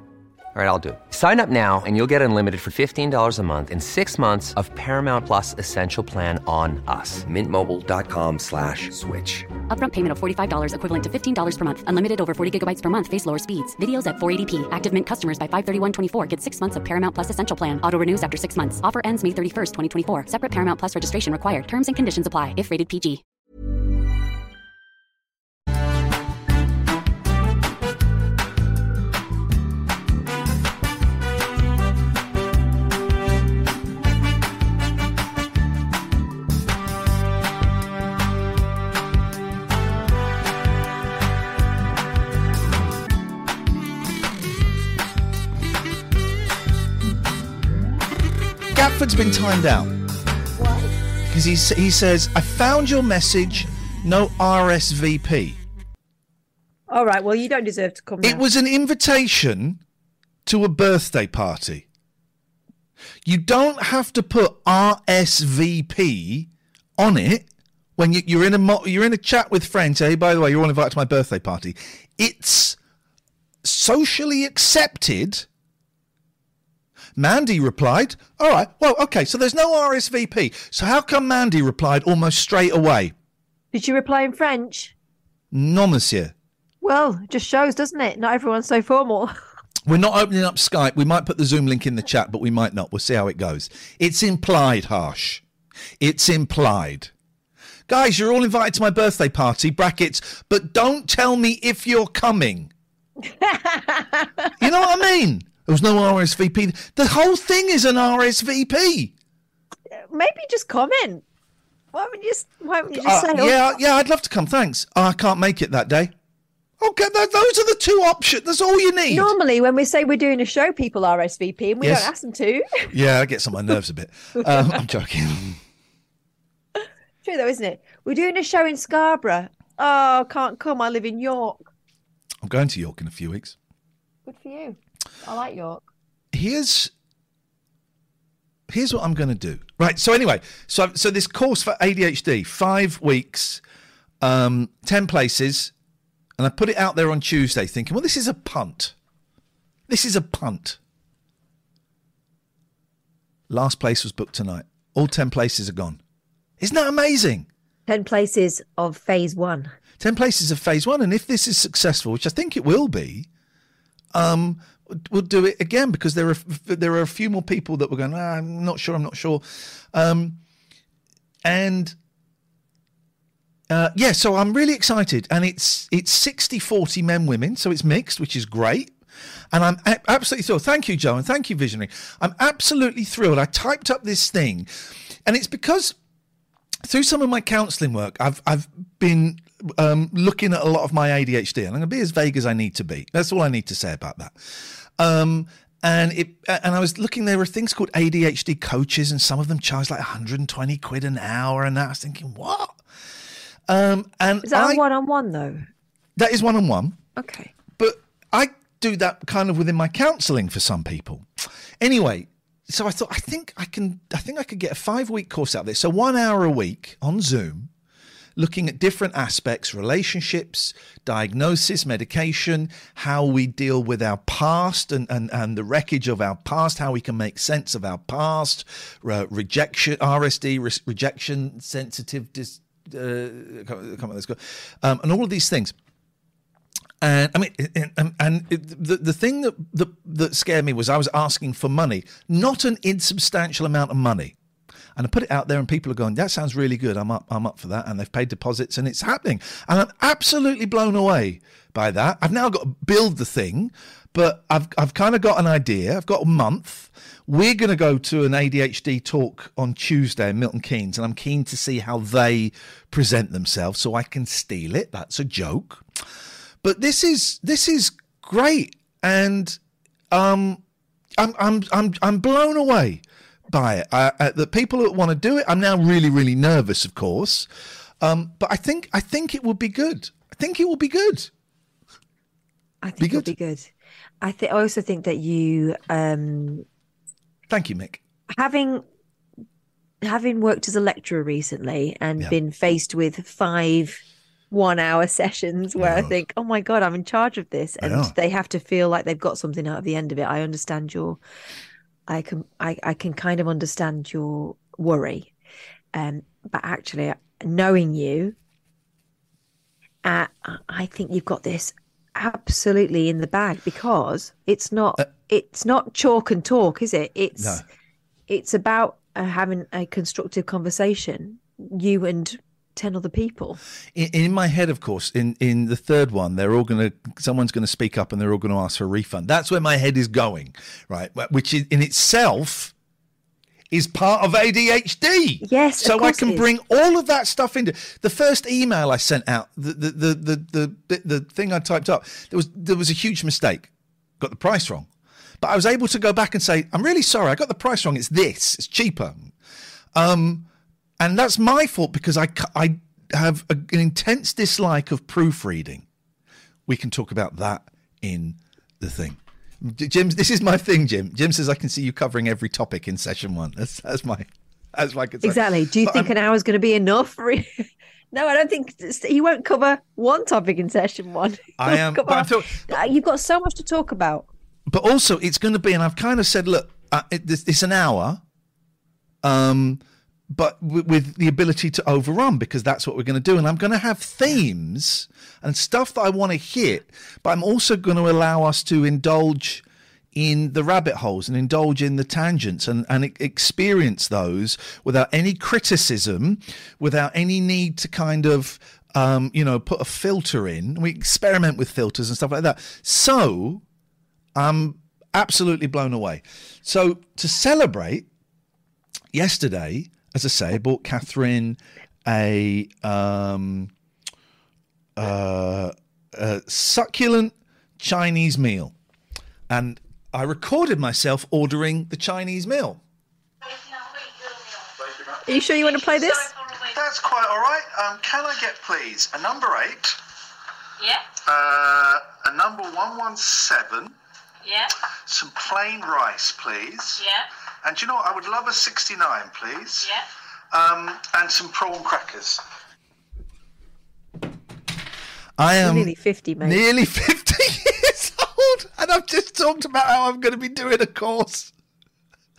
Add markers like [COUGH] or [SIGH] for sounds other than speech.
All right, I'll do it. Sign up now and you'll get unlimited for $15 a month in six months of Paramount Plus Essential Plan on us. Mintmobile.com slash switch. Upfront payment of $45 equivalent to $15 per month. Unlimited over 40 gigabytes per month. Face lower speeds. Videos at 480p. Active Mint customers by 531.24 get six months of Paramount Plus Essential Plan. Auto renews after six months. Offer ends May 31st, 2024. Separate Paramount Plus registration required. Terms and conditions apply if rated PG. Gatford's been timed out. Because he, he says, I found your message, no RSVP. All right. Well, you don't deserve to come. It now. was an invitation to a birthday party. You don't have to put RSVP on it when you, you're in a mo- you're in a chat with friends. Hey, by the way, you're all invited to my birthday party. It's socially accepted. Mandy replied, "All right, well, okay. So there's no RSVP. So how come Mandy replied almost straight away? Did you reply in French? Non, monsieur. Well, it just shows, doesn't it? Not everyone's so formal. [LAUGHS] We're not opening up Skype. We might put the Zoom link in the chat, but we might not. We'll see how it goes. It's implied, Harsh. It's implied. Guys, you're all invited to my birthday party, brackets, but don't tell me if you're coming. [LAUGHS] you know what I mean? There was no RSVP. The whole thing is an RSVP. Maybe just comment. Why would you? Why would you Uh, just say? oh, yeah, yeah, I'd love to come. Thanks. Oh, I can't make it that day. Okay, th- those are the two options. That's all you need. Normally, when we say we're doing a show, people RSVP, and we Yes. don't ask them to. [LAUGHS] Yeah, that gets on my nerves a bit. Um, I'm joking. True though, isn't it? We're doing a show in Scarborough. Oh, can't come. I live in York. I'm going to York in a few weeks. Good for you. I like York. Here's here's what I'm going to do. Right. So anyway, so so this course for ADHD, five weeks, um, ten places, and I put it out there on Tuesday, thinking, well, this is a punt. This is a punt. Last place was booked tonight. All ten places are gone. Isn't that amazing? 10 places of phase one. 10 places of phase one. And if this is successful, which I think it will be, um, we'll do it again because there are there are a few more people that were going, ah, I'm not sure, I'm not sure. Um, and uh, yeah, so I'm really excited. And it's it's 60 40 men, women. So it's mixed, which is great. And I'm absolutely thrilled. Thank you, Joe, and thank you, Visionary. I'm absolutely thrilled. I typed up this thing, and it's because through some of my counselling work, I've I've been um, looking at a lot of my ADHD, and I'm going to be as vague as I need to be. That's all I need to say about that. Um, and it and I was looking. There were things called ADHD coaches, and some of them charge like 120 quid an hour, and I was thinking, what? Um, and Is that one on one though? that is one on one Okay. but I do that kind of within my counselling for some people. Anyway, so I thought I think I can I think I could get a five week course out of this. So one hour a week on Zoom, looking at different aspects, relationships, diagnosis, medication, how we deal with our past and, and, and the wreckage of our past, how we can make sense of our past, uh, rejection, RSD, re- rejection, sensitive dis, uh, um, and all of these things. And I mean, um, and, and, and the the thing that, that that scared me was I was asking for money, not an insubstantial amount of money. And I put it out there, and people are going, "That sounds really good. I'm up. I'm up for that." And they've paid deposits, and it's happening. And I'm absolutely blown away by that. I've now got to build the thing, but I've I've kind of got an idea. I've got a month. We're going to go to an ADHD talk on Tuesday in Milton Keynes, and I'm keen to see how they present themselves, so I can steal it. That's a joke. But this is this is great, and um, I'm I'm I'm I'm blown away by it. I, uh, the people that want to do it, I'm now really really nervous, of course. Um, but I think I think it will be good. I think it will be good. I think Be it'll good. be good. I think. I also think that you, um, Thank you, Mick. having having worked as a lecturer recently and Yeah. been faced with five one hour sessions where I think, oh my God, I'm in charge of this. And they have to feel like they've got something out of the end of it. I understand your I can I, I can kind of understand your worry. Um but actually knowing you uh, I think you've got this absolutely in the bag because it's not it's not chalk and talk, is it? It's Uh, No. it's about uh, having a constructive conversation, you and ten other people. In, in my head, of course, in, in the third one, they're all going to, someone's going to speak up and they're all going to ask for a refund. That's where my head is going, right? Which is, in itself is part of ADHD. Yes, So I can bring all of that stuff into the first email I sent out, the, the, the, the, the, the thing I typed up, there was, there was a huge mistake. Got the price wrong. But I was able to go back and say, I'm really sorry, I got the price wrong. It's this, it's cheaper. Um, and that's my fault because I, I have a, an intense dislike of proofreading. We can talk about that in the thing. Jim, this is my thing, Jim. Jim says I can see you covering every topic in session one. That's that's my that's my concern. Exactly. Do you But think I'm- an hour is going to be enough? [LAUGHS] no, I don't think he won't cover one topic in session one. [LAUGHS] I am- but cover- I'm feel- Uh, You've got so much to talk about. but also it's going to be, and I've kind of said, look, uh, it, this, it's an hour, um, but with, the ability to overrun because that's what we're going to do, and I'm going to have themes and stuff that I want to hit, but I'm also going to allow us to indulge in the rabbit holes and indulge in the tangents and, and experience those without any criticism, without any need to kind of, um, you know, put a filter in. We experiment with filters and stuff like that. So I'm absolutely blown away. So to celebrate, yesterday, as I say, I bought Katherine a um, uh, a succulent Chinese meal, and I recorded myself ordering the Chinese meal. Are you sure you want to play this? That's quite all right. Um, can I get please a number eight, Yeah, uh, a number one one seven, yeah, some plain rice, please, yeah, and you know what? I would love a sixty nine, please. yeah. um, and some prawn crackers. I You're am nearly 50, mate. nearly [LAUGHS] 50 years old, and I've just talked about how I'm going to be doing a course.